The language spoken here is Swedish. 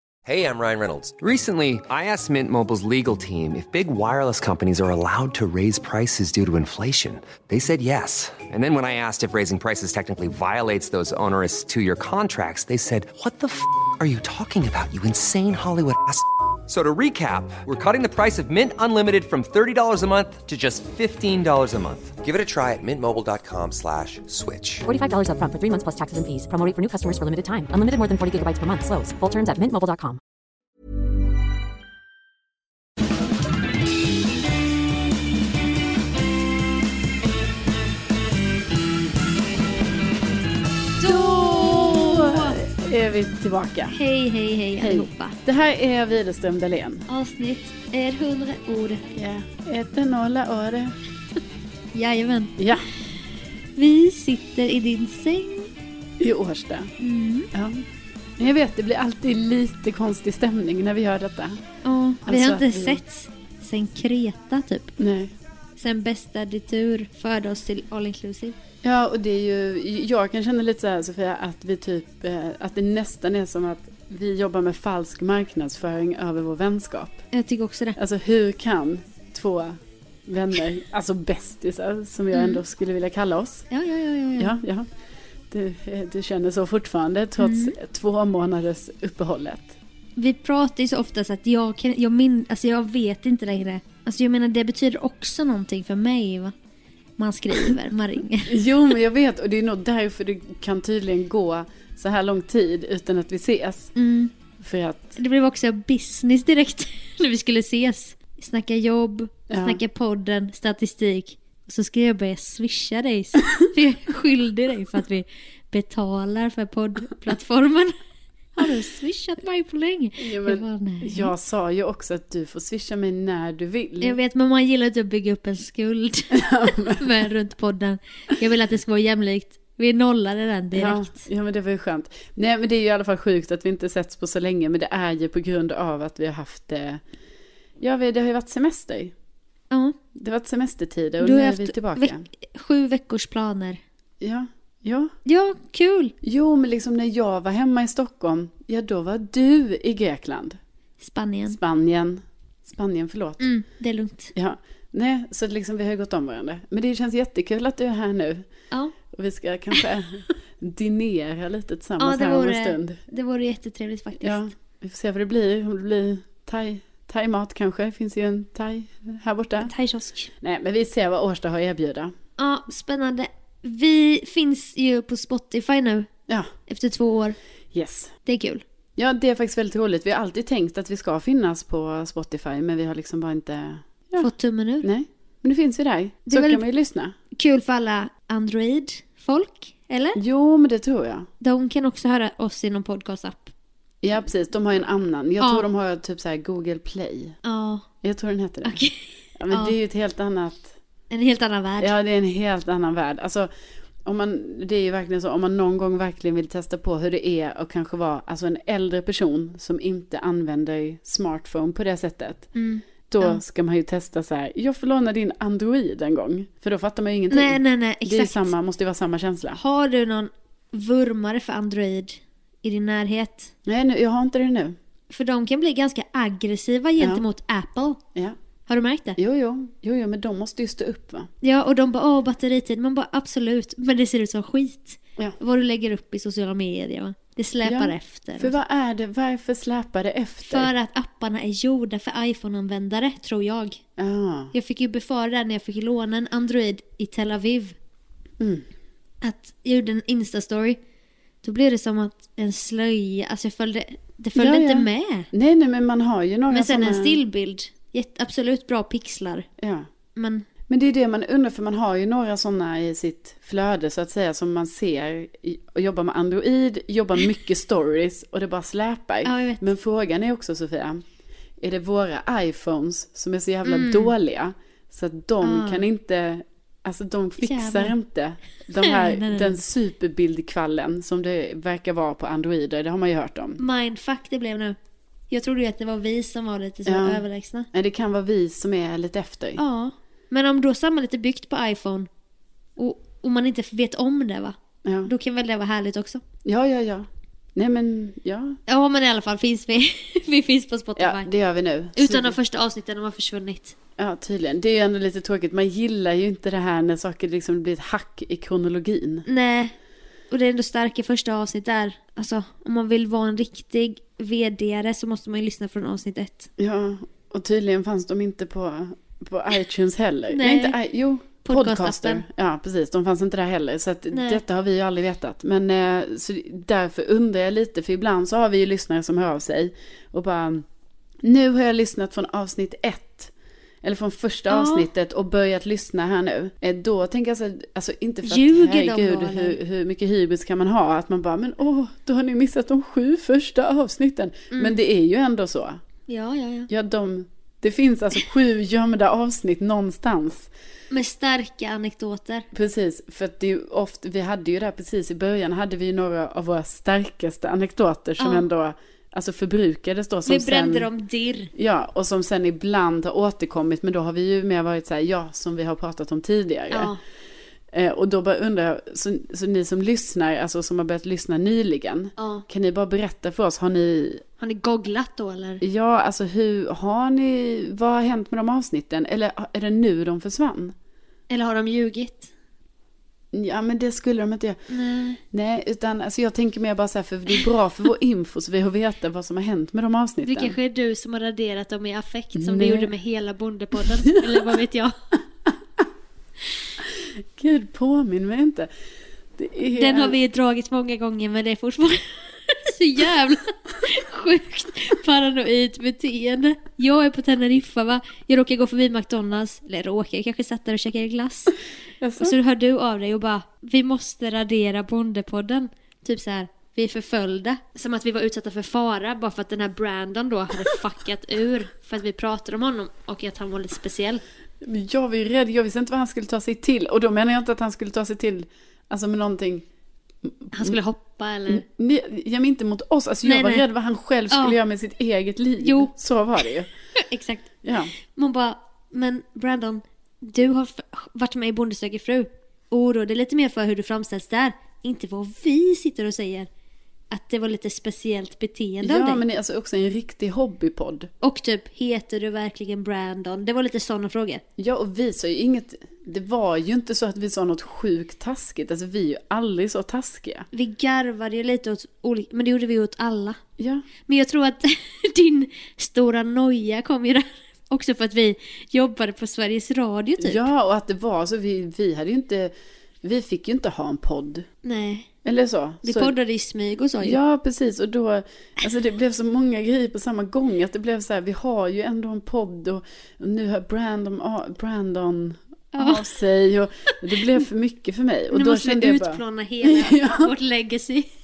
Hey, I'm Ryan Reynolds. Recently, I asked Mint Mobile's legal team if big wireless companies are allowed to raise prices due to inflation. They said yes. And then when I asked if raising prices technically violates those onerous two year contracts, they said, What the f are you talking about, you insane Hollywood ass? f- So to recap, we're cutting the price of Mint Unlimited from $30 a month to just $15 a month. Give it a try at mintmobile.com slash switch. $45 upfront for three months plus taxes and fees. Promo rate for new customers for limited time. Unlimited more than 40 gigabytes per month. Slows. Full terms at mintmobile.com. Då är vi tillbaka. Hej, hej, hej allihopa. Det här är Widerström Dahlén. Avsnitt är 100 ord. Ja. Ett nolla öre. Jajamän. Ja, Vi sitter i din säng. i Årsta. Ja. Men Jag vet, det blir alltid lite konstig stämning när vi gör detta. Ja, vi Alltså, har inte mm. setts sen Kreta typ. Nej. Sen bästa retur förde oss till all inclusive. Ja, och det är ju, jag kan känna lite så här Sofia, att vi typ, eh, att det nästan är som att vi jobbar med falsk marknadsföring över vår vänskap. Jag tycker också det. Alltså hur kan två vänner, alltså bästisar som jag ändå skulle vilja kalla oss, Ja, ja, ja, ja. ja. Ja, ja. Du, eh, du känner så fortfarande trots två månaders uppehållet. Vi pratar ju så ofta så att jag kan, jag min, alltså jag vet inte längre. Alltså jag menar det betyder också någonting för mig va. Man skriver, man ringer. Jo, men jag vet och det är nog därför det kan tydligen gå så här lång tid utan att vi ses. Mm. För att, Det blev också business direkt när vi skulle ses. Snacka jobb, Ja. snacka podden, statistik. Och så ska jag börja swisha dig. För jag är skyldig dig för att vi betalar för poddplattformen. Har du swishat mig på länge? Ja, men jag bara, nej. jag sa ju också att du får swisha mig när du vill. Jag vet, men man gillar inte att bygga upp en skuld med runt podden. Jag vill att det ska vara jämlikt. Vi nollade den Ja, direkt. ja, men det var ju skönt. Nej, men det är ju i alla fall sjukt att vi inte setts på så länge, men det är ju på grund av att vi har haft det. Ja, vi- det har ju varit semester. Ja. Det har varit semestertider och Du nu har är haft vi tillbaka. veck- sju veckors planer. Ja, ja. Ja, kul! Jo, men liksom när jag var hemma i Stockholm, ja då var du i Grekland. Spanien. Spanien. Spanien, förlåt. Mm, det är lugnt. Ja. Nej, så liksom vi har ju gått om varandra. Men det känns jättekul att du är här nu. Ja, Och vi ska kanske dinera lite tillsammans ja det, här om en vore, stund. det vore jättetrevligt faktiskt. Ja, vi får se vad det blir. Om det blir thai, thai-mat kanske. Det finns ju en thai här Mm. borta. Thaikiosk. Nej, men vi ser vad Årsta har att erbjuda. Ja, spännande. Vi finns ju på Spotify nu Ja, efter två år. yes. Det är kul. Ja, det är faktiskt väldigt roligt. Vi har alltid tänkt att vi ska finnas på Spotify, men vi har liksom bara inte... Ja. Fått tummen ur. Nej, men nu finns vi där. Det Så är väl- kan man ju lyssna. Kul för alla Android-folk, eller? Jo, men det tror jag. De kan också höra oss i någon podcast-app. Ja, precis. De har ju en annan. Jag Ja. tror de har typ så här Google Play. Ja, Jag tror den heter det. okej. Ja, men Ja. det är ju ett helt annat... En helt annan värld. Ja, det är en helt annan värld. Alltså, om man, det är ju verkligen så, om man någon gång verkligen vill testa på hur det är och kanske vara alltså en äldre person som inte använder smartphone på det sättet. Då Ja. ska man ju testa så här, jag får låna din Android en gång. För då fattar man ju ingenting. nej, nej, nej, Det är exakt. samma, måste ju vara samma känsla. Har du någon vurmare för Android i din närhet? Nej, nu, jag har inte det nu. För de kan bli ganska aggressiva gentemot Apple. Ja. Har du märkt det? Jo, jo, jo, jo, men de måste ju stå upp va? Ja, och de bara åh batteritid, man bara absolut, men det ser ut som skit. Ja. Vad du lägger upp i sociala medier va? Det släpar Ja, efter. För vad är det, varför släpar det efter? För att apparna är gjorda för iPhone-användare, tror jag. Ja, Jag fick ju befara det när jag fick låna en Android i Tel Aviv. Mm. Att jag gjorde en Insta-story, då blev det som att en slöja, alltså jag följde, det följde Ja, ja. inte med. Nej, nej, men man har ju några Men sen en såna- stillbild, Jätte, absolut bra pixlar. Ja. Men Men det är det man undrar, för man har ju några sådana i sitt flöde så att säga som man ser i- och jobbar med Android, jobbar mycket stories och det bara släpar. Ja, jag vet. Men frågan är också Sofia, är det våra iPhones som är så jävla Mm. dåliga så att de kan inte, alltså de fixar Jävlar. inte de Nej, nej, här, nej. den superbildkvallen som det verkar vara på Androider, det har man ju hört om. Mindfuck det blev nu. Jag trodde ju att det var vi som var lite så Ja. överlägsna. Nej, det kan vara vi som är lite efter. Ja. Men om då samhället är byggt på iPhone och, och man inte vet om det va? Ja. Då kan väl det vara härligt också? ja, ja, ja. Nej men, ja. Ja men i alla fall finns vi. vi finns på Spotify. Ja, det gör vi nu. Utan de första avsnitten, de har försvunnit. Ja, tydligen. Det är ju ändå lite tråkigt. Man gillar ju inte det här när saker liksom blir ett hack i kronologin. Nej. Och det är ändå starkt i första avsnitt där. Alltså om man vill vara en riktig vd så måste man ju lyssna från avsnitt ett. Ja, och tydligen fanns de inte på, på iTunes heller. Nej. inte, I- jo, Podcastappen. podcaster. Ja, precis. De fanns inte där heller. Så att Nej. detta har vi ju aldrig vetat. Men eh, så därför undrar jag lite, för ibland så har vi ju lyssnare som hör av sig och bara Nu har jag lyssnat från avsnitt ett. Eller från första Ja. avsnittet och börjat lyssna här nu. Eh, Då tänker jag så här, alltså inte för att Ljuger de herregud då, eller? hur, hur mycket hybris kan man ha? Att man bara men åh, då har ni missat de sju första avsnitten. Mm. Men det är ju ändå så. Ja, ja, ja. Ja, de, det finns alltså sju gömda avsnitt någonstans. Med starka anekdoter. Precis, för att det är ju ofta, vi hade ju där precis i början, hade vi ju några av våra starkaste anekdoter som Ja. ändå alltså förbrukades då. Som vi brände sen, dem dirr. Ja, och som sen ibland har återkommit, men då har vi ju mer varit så här, ja, som vi har pratat om tidigare. Ja. Eh, och då bara undrar jag, så, så ni som lyssnar, alltså som har börjat lyssna nyligen, Ja. kan ni bara berätta för oss, har ni Har ni googlat då eller? Ja, alltså hur har ni, vad har hänt med de avsnitten? Eller är det nu de försvann? Eller har de ljugit? Ja, men det skulle de inte göra. Nej. Nej, utan alltså jag tänker mer bara så här, för det är bra för vår info så vi har veta vad som har hänt med de avsnitten. Det kanske är du som har raderat dem i affekt som Nej. du gjorde med hela Bondepodden. eller vad vet jag. Gud, påminn mig inte. Det är... Den har vi dragit många gånger men det är fortfarande så jävla sjukt paranoid beteende. Jag är på Teneriffa va. Jag råkar gå förbi McDonalds. Eller råkar, jag kanske satt där och käkade glass. Jaså? Och så hör du av dig och bara Vi måste radera Bondepodden. Typ så här. Vi är förföljda. Som att vi var utsatta för fara bara för att den här Brandon då hade fuckat ur. För att vi pratade om honom och att han var lite speciell. Men Jag var ju rädd, jag visste inte vad han skulle ta sig till. Och då menar jag inte att han skulle ta sig till, alltså med någonting, Han skulle hoppa Mm. eller... nej, jag menar inte mot oss, alltså Nej, jag var nej. rädd vad han själv skulle Ja. göra med sitt eget liv. Jo. Så var det ju. Exakt. Ja. Man bara, men Brandon, du har f- varit med i Bonde söker fru. Oroa dig lite mer för hur du framställs där. Inte vad vi sitter och säger. Att det var lite speciellt beteende av Ja, dig. men det är alltså också en riktig hobbypodd. Och typ, heter du verkligen Brandon? Det var lite sådana frågor. Ja, och vi sa ju inget, det var ju inte så att vi sa något sjukt taskigt, alltså vi är ju aldrig så taskiga. Vi garvade ju lite åt olika, men det gjorde vi åt alla. Ja, Men jag tror att din stora noja kom ju där. Också för att vi jobbade på Sveriges Radio typ. ja och att det var så, vi, vi hade ju inte, vi fick ju inte ha en podd. Nej. Eller så. Vi så poddade i smyg och så ju. Ja, precis. Och då, alltså det blev så många grejer på samma gång. Att det blev så här, vi har ju ändå en podd och och nu har Brandon, a- Brandon av sig. Och det blev för mycket för mig. Och nu då måste kände vi jag bara, utplåna hela vårt legacy.